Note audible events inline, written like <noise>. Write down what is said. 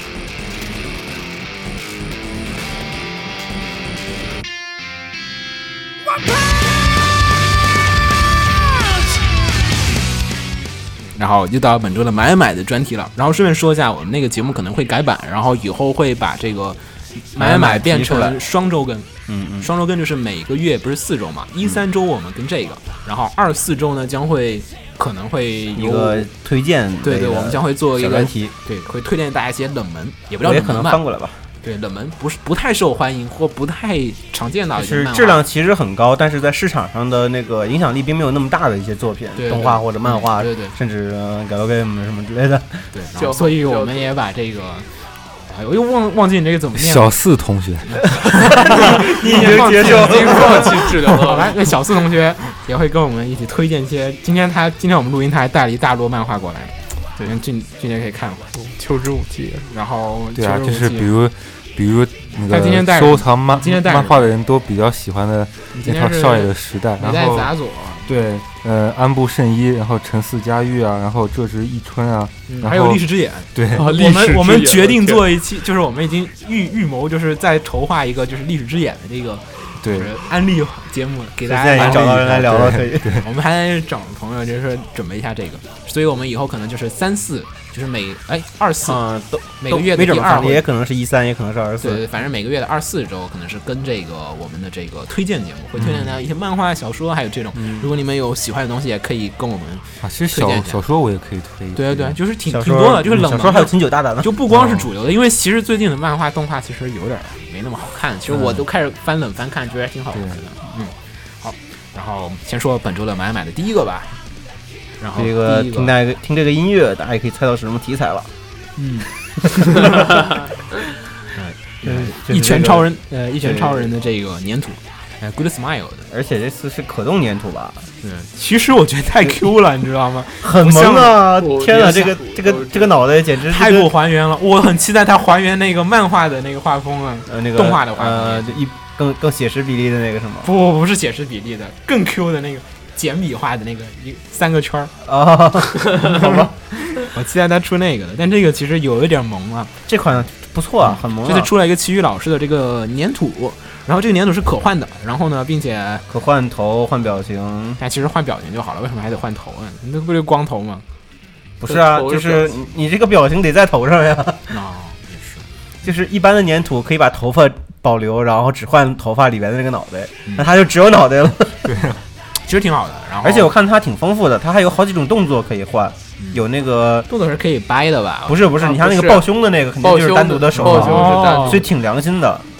然后就到本周的买买的专题了。然后顺便说一下，我们那个节目可能会改版，然后以后会把这个买买变成双周更。嗯嗯，双周更就是每个月不是四周嘛，一三周我们跟这个，然后二四周呢将会可能会一有个推荐类的对对，我们将会做一小个专题，对，会推荐大家一些冷门，也不叫我也冷可能门翻吧，过来吧。对，冷门不是不太受欢迎或不太常见到就的一些是啊漫画质量其实很高，但是在市场上的那个影响力并没有那么大的一些作品，对对动画或者漫画，对对对甚至呃 g a l game 什么之 <laughs> 类的。对，然较后所以较我们也把这个，哎，我又忘忘记你这个怎么念了。小四同学，你 <laughs> 已经接受 <laughs> 已经放弃治疗好了。吧，那小四同学也会跟我们一起推荐一些。今天他今天我们录音，他还带了一大摞漫画过来，对，俊俊杰可以看过。 <laughs> 求之无计，然后对啊，秋就日是记比如比如那他今天带个着收藏漫今天带着漫画的人都比较喜欢的你今那天套是少爷的时代，美然代后杂佐，对，呃，安部慎一，然后陈四佳玉啊，然后浙之一春啊，嗯然后还有历史哦之眼。对，啊我我们我们决定做一期，就是我们已经预预谋，就是在筹划一个就是历史之眼的这个就对是安利节目，给大现家安在已经利找到人来聊了，可以。我们还得找朋友，就是准备一下这个，所以我们以后可能就是三四，就是每哎二四嗯，都每个月的没第准二吧，回也可能是一三，也可能是二对十四。对，反正每个月的二四周可能是跟这个我们的这个推荐节目，会推荐大家一些漫画、小说，还有这种。如果你们有喜欢的东西，也可以跟我们。啊，其实推荐小一下小说我也可以推，对对啊对，就是挺小挺说嗯多的，就是冷小门说还有嗯的，秦九大胆呢。就不光是主流的，因为其实最近的漫画、动画其实有点儿没那么好看。其实我都开始翻冷翻看，觉得还挺好看的。嗯，好，然后先说本周的买买的第一个吧。然后这个第一听 <laughs> 大家听这个音乐，大家也可以猜到是什么题材了。嗯，一拳超人，呃，一拳超人的这个粘土，哎，Good Smile 的。而且这次是可动粘土吧？嗯，其实我觉得太 Q 了，你知道吗？很不像萌啊我！天哪，我这个我这个这个脑袋简直太过还原了，我很期待它还原那个漫画的那个画风啊！呃那个动画的话呃就一更更写实比例的那个什么，不不不是写实比例的，更 Q 的那个简笔画的那个一三个圈儿，哦啊，好吧，我期待他出那个的。但这个其实有一点萌啊， <laughs> 这款不错啊，很萌这次啊，出了一个奇遇老师的这个粘土，然后这个粘土是可换的，然后呢，并且可换头换表情，但其实换表情就好了，为什么还得换头呢？那不就光头吗？不是啊，头就是是你你这个表情得在头上呀， <laughs> 啊、也是。就是一般的粘土可以把头发保留，然后只换头发里面的那个脑袋，嗯那它就只有脑袋 <laughs> 了。其实挺好的。然后，而且我看它挺丰富的，它还有好几种动作可以换，有那个动作是可以掰的吧？不是不是，嗯啊你像那不个是抱胸的那个肯定抱就胸是单独的手啊抱嘛胸哦是单独所以挺良心的。